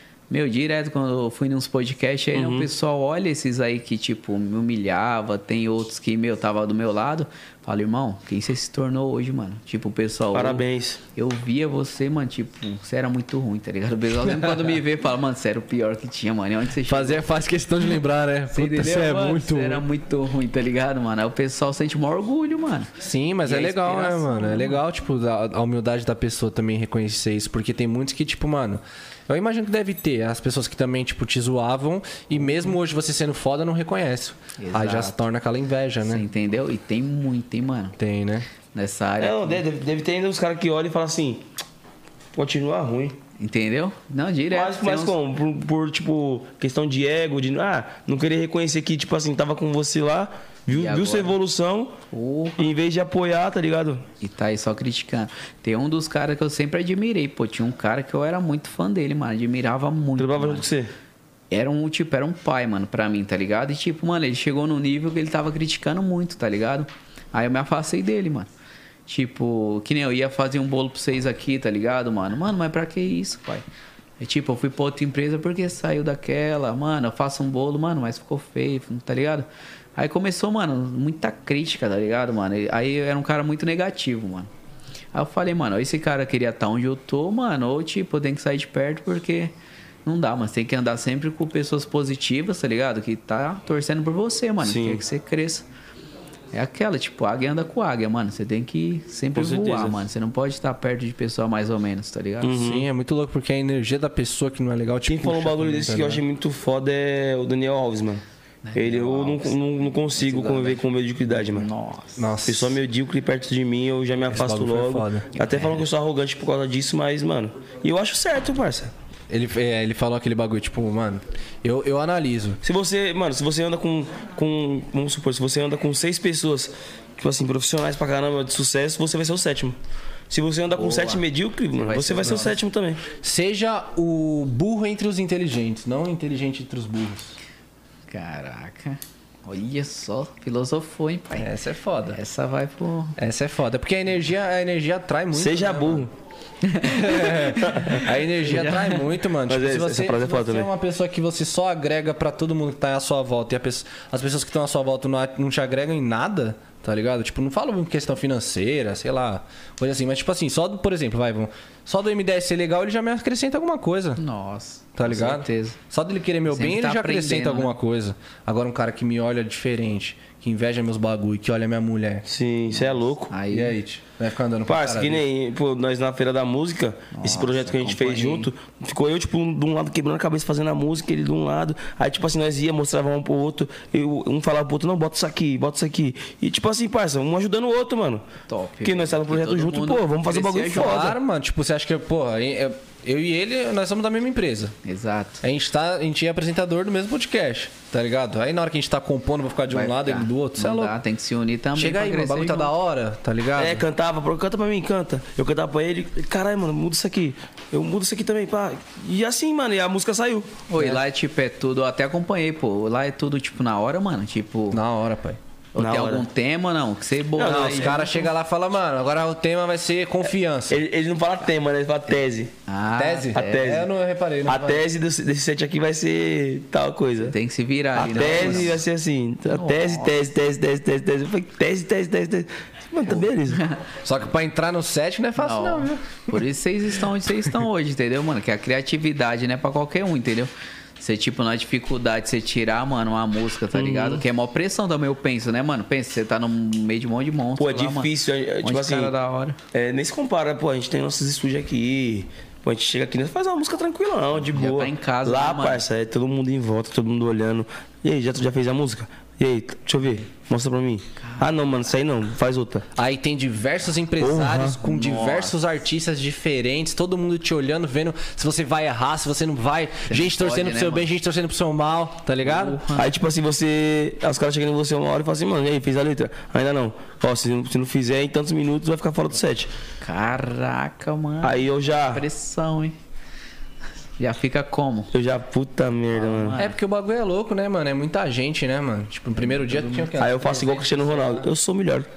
Meu, direto quando eu fui nos podcasts aí, né, Uhum. o pessoal olha esses aí que, tipo, me humilhava, tem outros que, meu, tava do meu lado. Fala, irmão, quem você se tornou hoje, mano? Tipo, o pessoal. Parabéns. Eu via você, mano, tipo, você era muito ruim, tá ligado? O pessoal sempre quando me vê fala, mano, você era o pior que tinha, mano. E onde você chegou? Fazer faz questão de lembrar, né? Puta, Você entendeu, você é mano? muito. Você era muito ruim, tá ligado, mano? Aí o pessoal sente o maior orgulho, mano. Sim, mas E é a legal, né, inspiração, mano? É né, legal, tipo, a, a humildade da pessoa também reconhecer isso. Porque tem muitos que, tipo, mano. Eu imagino que deve ter as pessoas que também, tipo, te zoavam. E mesmo hoje você sendo foda, não reconhece. Aí já se Uhum. Exato. torna aquela inveja, Você né? entendeu? E tem muito, hein, mano? Tem, né? Nessa área. Não, deve, deve ter ainda uns caras que olham e falam assim, continua ruim. Entendeu? Não, direto. Mas, tem mas uns- como? Por, por, tipo, questão de ego, de ah, não querer reconhecer que, tipo assim, tava com você lá, viu, E viu sua agora? evolução, Porra. e em vez de apoiar, tá ligado? E tá aí só criticando. Tem um dos caras que eu sempre admirei, pô. Tinha um cara que eu era muito fã dele, mano. Admirava muito. Trabalhava junto mano. com você. Era um, tipo, era um pai, mano, pra mim, tá ligado? E tipo, mano, ele chegou num nível que ele tava criticando muito, tá ligado? Aí eu me afastei dele, mano. Tipo, que nem eu ia fazer um bolo pra vocês aqui, tá ligado, mano? Mano, mas pra que isso, pai? É tipo, eu fui pra outra empresa porque saiu daquela, mano, eu faço um bolo, mano, mas ficou feio, tá ligado? Aí começou, mano, muita crítica, tá ligado, mano? E- Aí eu era um cara muito negativo, mano. Aí eu falei, mano, ou esse cara queria estar onde eu tô, mano, ou tipo, eu tenho que sair de perto porque não dá, mas tem que andar sempre com pessoas positivas, tá ligado? Que tá torcendo por você, mano. Sim. Quer que você cresça. É aquela, tipo, águia anda com águia, mano. Você tem que sempre Com certeza. voar, mano. Você não pode estar perto de pessoa mais ou menos, tá ligado? Sim, é muito louco, porque a energia da pessoa que não é legal, Quem tipo. falou um bagulho desse que eu achei muito foda é o Daniel Alves, mano. Né? Ele, eu não, não, não consigo conviver com mediocridade, mano. Nossa. Nossa. Pessoa medíocre perto de mim, eu já me afasto bagulho foi logo. foda. É. Até falam que eu sou arrogante por causa disso, mas, mano, e eu acho certo, parça. Ele, é, ele falou aquele bagulho, tipo, mano, eu, eu analiso. Se você, mano, se você anda com, com. Vamos supor, se você anda com seis pessoas, tipo assim, profissionais pra caramba de sucesso, você vai ser o sétimo. Se você anda com sete medíocre, mano, vai você ser vai o ser o nosso. sétimo também. Seja o burro entre os inteligentes, não o inteligente entre os burros. Caraca. Olha só. Filosofou, hein, pai? Essa é foda. Essa vai pro. Essa é foda, porque a energia, a energia atrai muito. Seja né, burro. mano? A energia atrai muito, mano. Mas Tipo, é, se essa você, frase é se foda você é também. uma pessoa que você só agrega pra todo mundo que tá à sua volta e a pessoa- as pessoas que estão à sua volta não, a- não te agregam em nada, tá ligado? Tipo, não falo em questão financeira, sei lá, coisa assim, mas tipo assim, só do, por exemplo, vai, vamos, só do MDS ser legal, ele já me acrescenta alguma coisa. Nossa. Tá com ligado? certeza. Só dele querer meu Sempre bem, tá ele já acrescenta aprendendo, alguma coisa. Agora um cara que me olha diferente, que inveja meus bagulho, que olha minha mulher. Sim, você é louco. Aí. E aí, tio? Vai ficar andando com a Parça, cara que dele? nem pô, nós na Feira da Música, esse projeto que a gente fez acompanhei. junto, ficou eu, tipo, de um lado quebrando a cabeça fazendo a música, ele de um lado. Aí, tipo assim, nós ia, mostrava um pro outro, eu, um falava pro outro, não, bota isso aqui, bota isso aqui. E, tipo assim, parça, um ajudando o outro, mano. Top. Porque nós estávamos no E projeto todo junto, mundo pô, vamos fazer um bagulho crescia foda. Claro, mano. Tipo, você acha que, porra, eu, eu e ele, nós somos da mesma empresa. Exato. A gente, tá, a gente é apresentador do mesmo podcast, tá ligado? Aí na hora que a gente tá compondo, vou ficar de um Vai lado e ficar. do outro, você é Não louco. dá, tem que se unir também. Chega pra aí, mano, o crescer bagulho tá junto. da hora, tá ligado? É, cantava, pro- canta pra mim, canta. Eu cantava pra ele, caralho, mano, muda isso aqui. Eu mudo isso aqui também, pá. E assim, mano, e a música saiu. Oi, lá é tipo, é tudo. Eu até acompanhei, pô. Lá é tudo, tipo, na hora, mano. Tipo, Na hora, pai. ou Na tem hora. algum tema, não? Que você bolar Não, não, aí. Os caras chegam lá e falam, mano, agora o tema vai ser confiança. Ele, ele não fala tema, né? Ele fala tese. Ah, tese? a tese. É, eu não reparei. Não A reparei. tese desse, desse set aqui vai ser tal coisa. Tem que se virar A ali, né? tese vai Mano? ser assim. A tese, tese, tese, tese, tese, tese. Eu falei, tese, tese, tese, tese. Mano, tá beleza. Só que pra entrar no set não é fácil não, né? viu? Por isso vocês estão onde vocês estão hoje, entendeu, mano? Que a criatividade não é pra qualquer um, entendeu? Você, tipo, na dificuldade, você tirar, mano, uma música, Hum. tá ligado? Que é mó pressão também, eu penso, né, mano? Pensa, você tá no meio de um monte de monstro. Pô, é lá, mano. difícil, é, é, Um monte tipo de assim- cara da hora. É, nem se compara, pô, a gente tem nossos estúdios aqui. Pô, a gente chega aqui, nós faz uma música tranquila, não, de boa. tá em casa, Lá, né, mano? parça, é todo mundo em volta, todo mundo olhando. E aí, já, tu já fez a música? E aí, t- deixa eu ver, mostra pra mim. Ah, não, mano, isso aí não, faz outra. Aí tem diversos empresários com diversos artistas diferentes, todo mundo te olhando, vendo se você vai errar, se você não vai. gente não pode, torcendo pro né, seu bem, mano? gente torcendo pro seu mal, tá ligado? Aí, tipo assim, você. Os caras chegam em você uma hora e falam assim, mano, e aí, fez a letra? Ainda não. Ó, se, não- se não fizer em tantos minutos, vai ficar fora do set. Caraca, mano. Aí eu já. Pressão, hein? Já fica como? Eu já, puta merda, mano. É porque o bagulho é louco, né, mano? É muita gente, né, mano? Tipo, no primeiro dia tu tinha o quê? Aí Ah, eu faço igual o Cristiano Ronaldo. Eu sou um né? o melhor.